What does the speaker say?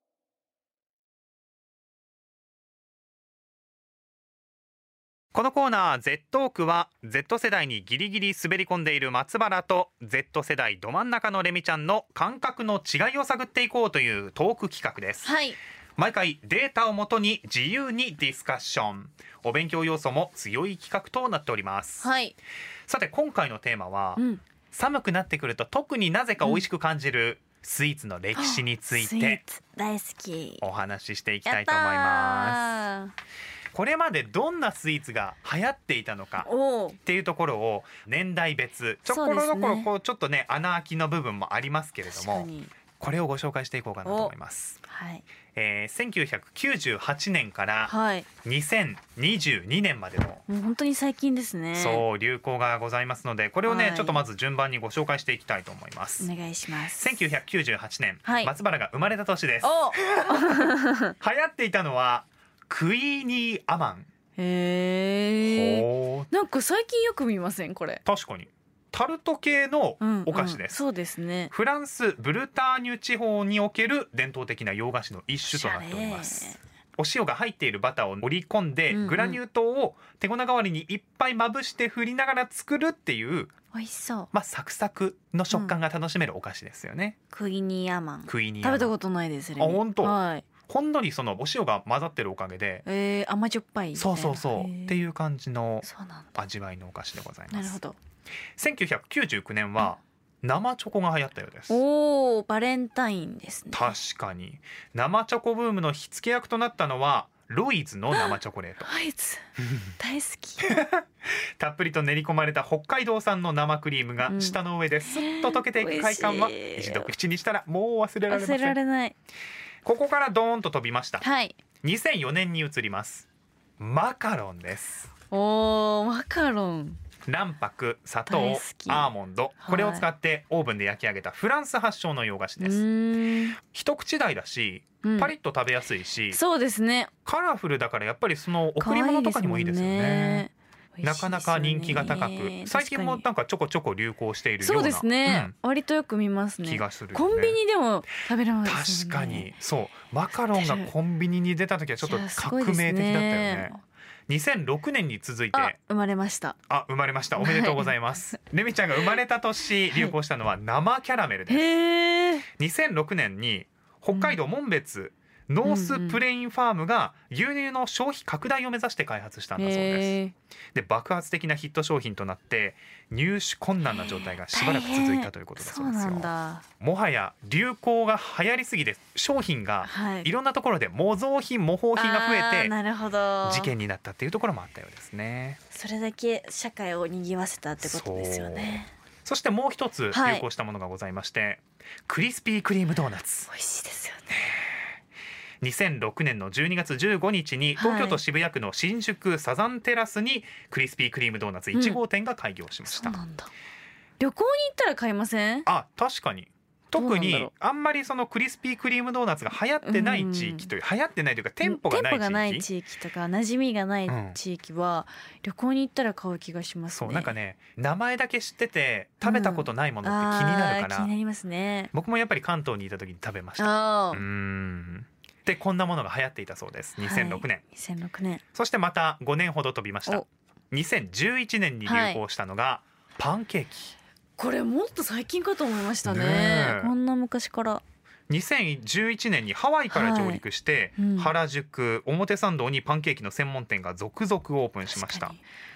このコーナー Z トークは Z 世代にギリギリ滑り込んでいる松原と Z 世代ど真ん中のレミちゃんの感覚の違いを探っていこうというトーク企画ですはい毎回データをもとに自由にディスカッションお勉強要素も強い企画となっております、はい、さて今回のテーマは、ん、寒くなってくると特になぜか美味しく感じるスイーツの歴史についスイーてツ大好きお話ししていきやたっいたと思いますーこれまでどんなスイーツが流行っていたのかおーっていうところを年代別ちょそうこですろねどころこうちょっとね穴開きの部分もありますけれど確かもにこれをご紹介していこうかなと思います、はいえー、1998年からはい2022年までのもう本当に最近ですねそう流行がございますのでこれをね、はいちょっとまず順番にご紹介していきたいと思いますお願いします1998年、はい松原が生まれた年ですお流行っていたのはクイーニーアマン、へえほうなんか最近よく見ませんこれ確かにタルト系のうんお菓子です、うんそうですねフランスブルターニュ地方における伝統的な洋菓子の一種となっておりますお塩が入っているバターを折り込んで、うんうんグラニュー糖を手粉代わりにいっぱいまぶして振りながら作るっていう、美味しそうまあ、サクサクの食感が楽しめるお菓子ですよね、クイニーアマンクイニーア食マべンたことないですレミあ本当はいほんのりそのお塩が混ざってるおかげで、えー、甘じょっぱいみたいそうなそうそう、へーっていう感じのそうなんだ味わいのお菓子でございなまるほすど1999年は生チョコが流行ったようですおーバレンタインですね確かに生チョコブームの火付け役となったのはロイズの生チョコレートアイ ツ大好きたっぷりと練り込まれた北海道産の生クリームがうん舌の上ですっと溶けていく快感は美味しい一度口にしたらもう忘れられませ忘れらんれないここからドーンと飛びましたはい2004年に移りますマカロンですおーマカロン卵白砂糖大好きアーモンドはいこれを使ってオーブンで焼き上げたフランス発祥の洋菓子うですーん一口大だしうんパリッと食べやすいしそうですねカラフルだからやっぱりその贈り物とかにもいいですよねなかなか人気が高く最近もたなんかちょこちょこ流行しているようなそうですね、割とよく見ますうんね気がするよねコンビニでも食べられます確よねかにそうマカロンがコンビニに出た時はちょっといやすご革いです命的だったよねね2006年に続いてあ生まれましたあ生まれましたおめでとうございますレミちゃんが生まれた年流行したのは生キャラメルですへえ2006年に北海道紋別ノースプレインファームが牛乳の消費拡大を目指して開発したんだそうですへえで爆発的なヒット商品となって入手困難な状態がしばらく続いたということだそそううですなんよだもはや流行が流行りすぎて商品がはいいろんなところで模造品模倣品があ増ーえてなるほど事件になったっていうところもあったようですねそれだけ社会を賑わせたってことですよねそしてもう一つはい流行したものがございまして、クリスピークリームドーナツ美味しいですよね2006年の12月15日にはい東京都渋谷区の新宿サザンテラスにクリスピークリームドーナツ1号店が開業しましそた、うなんだ旅行に行ったら買いませんあ確かに特どうなんだにろあんまりそのクリスピークリームドーナツが流行ってない地域という、流行ってないというか店舗がない地域地域とか馴染みがない地域は旅行に行ったら買う気がしますね、そうなんかね名前だけ知ってて食べたことないものって気になるから、あー気になりますね僕もやっぱり関東にいた時に食べましたあうーんでこんなものが流行っていたそうですー2006年、はい、2006年そしてまた5年ほど飛びましたお2011年に流行したのが、パンケーキこれもっと最近かと思いましたねねえこんな昔から2011年にハワイから上陸して、はいうん原宿表参道にパンケーキの専門店が続々オープンしまし確たかに